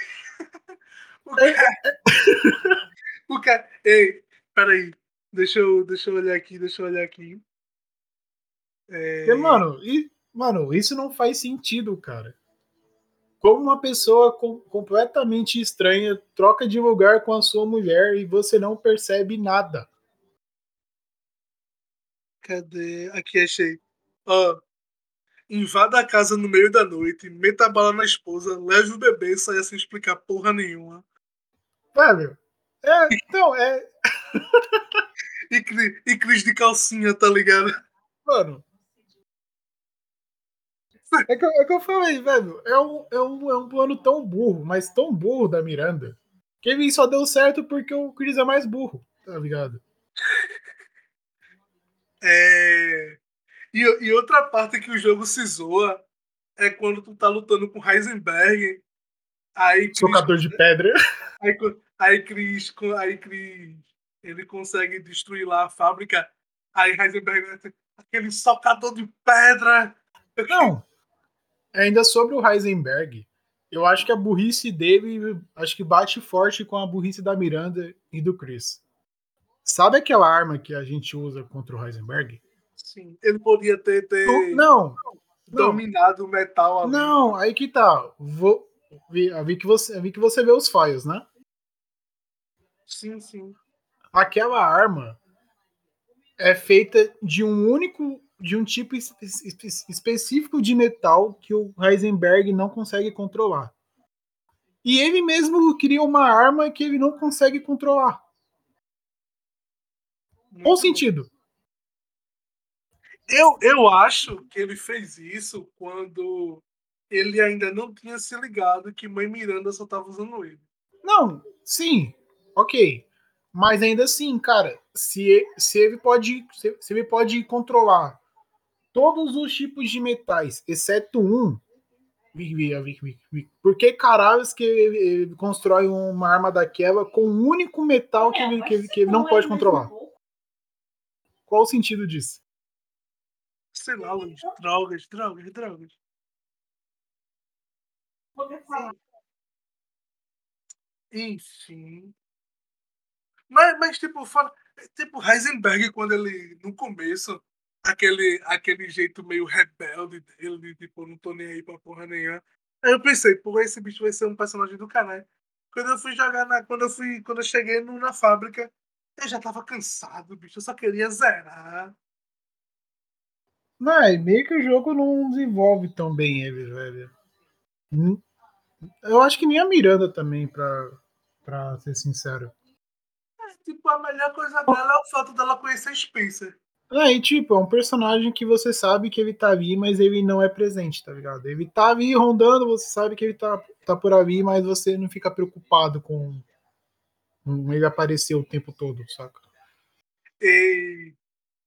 O cara. o cara. Ei, peraí. Deixa eu, deixa eu olhar aqui, deixa eu olhar aqui. É... E, mano, e Mano, isso não faz sentido, cara. Como uma pessoa com, completamente estranha troca de lugar com a sua mulher e você não percebe nada. Cadê? Aqui achei. Ó, invada a casa no meio da noite, meta a bala na esposa, leve o bebê e saia sem explicar porra nenhuma. Velho, é, então, é. e, e Cris de calcinha, tá ligado? Mano, é que, é que eu falei, velho. É um, é, um, é um plano tão burro, mas tão burro da Miranda. Que ele só deu certo porque o Chris é mais burro, tá ligado? É. E, e outra parte que o jogo se zoa é quando tu tá lutando com Heisenberg Aí Chris, Socador de pedra. aí, aí Chris, aí Chris, ele consegue destruir lá a fábrica. Aí Heisenberg, aquele socador de pedra. Não. Ainda sobre o Heisenberg, eu acho que a burrice dele acho que bate forte com a burrice da Miranda e do Chris. Sabe aquela arma que a gente usa contra o Heisenberg? Sim, ele podia ter, ter não, dominado não. o metal ali. Não, aí que tá. Vou, vi, vi, que você, vi que você vê os files, né? Sim, sim. Aquela arma é feita de um único, de um tipo espe específico de metal que o Heisenberg não consegue controlar. E ele mesmo cria uma arma que ele não consegue controlar. Qual o sentido? Eu, eu acho que ele fez isso quando ele ainda não tinha se ligado que Mãe Miranda só tava usando ele. Não, sim, ok. Mas ainda assim, cara, se, se ele pode. Se, se ele pode controlar todos os tipos de metais, exceto um. Por que caralhos que ele constrói uma arma daquela com um único metal que, ele, que, ele, que ele não pode controlar? Qual o sentido disso? Sei lá, Luiz. Drogas, drogas, drogas. Enfim. Mas, mas tipo, fala, tipo, Heisenberg, quando ele, no começo, aquele, aquele jeito meio rebelde dele, de, tipo, não tô nem aí pra porra nenhuma. Aí eu pensei, pô, esse bicho vai ser um personagem do canal. Quando eu fui jogar na. Quando eu fui. Quando eu cheguei no, na fábrica, eu já tava cansado, bicho. Eu só queria zerar. Não, meio que o jogo não desenvolve tão bem ele, velho. Hum, eu acho que nem a Miranda também, pra, pra ser sincero. Tipo, a melhor coisa dela é o fato dela conhecer Spencer. É, e tipo, é um personagem que você sabe que ele tá ali, mas ele não é presente, tá ligado? Ele tá ali rondando, você sabe que ele tá, tá por ali, mas você não fica preocupado com, com ele aparecer o tempo todo, saca? Ei,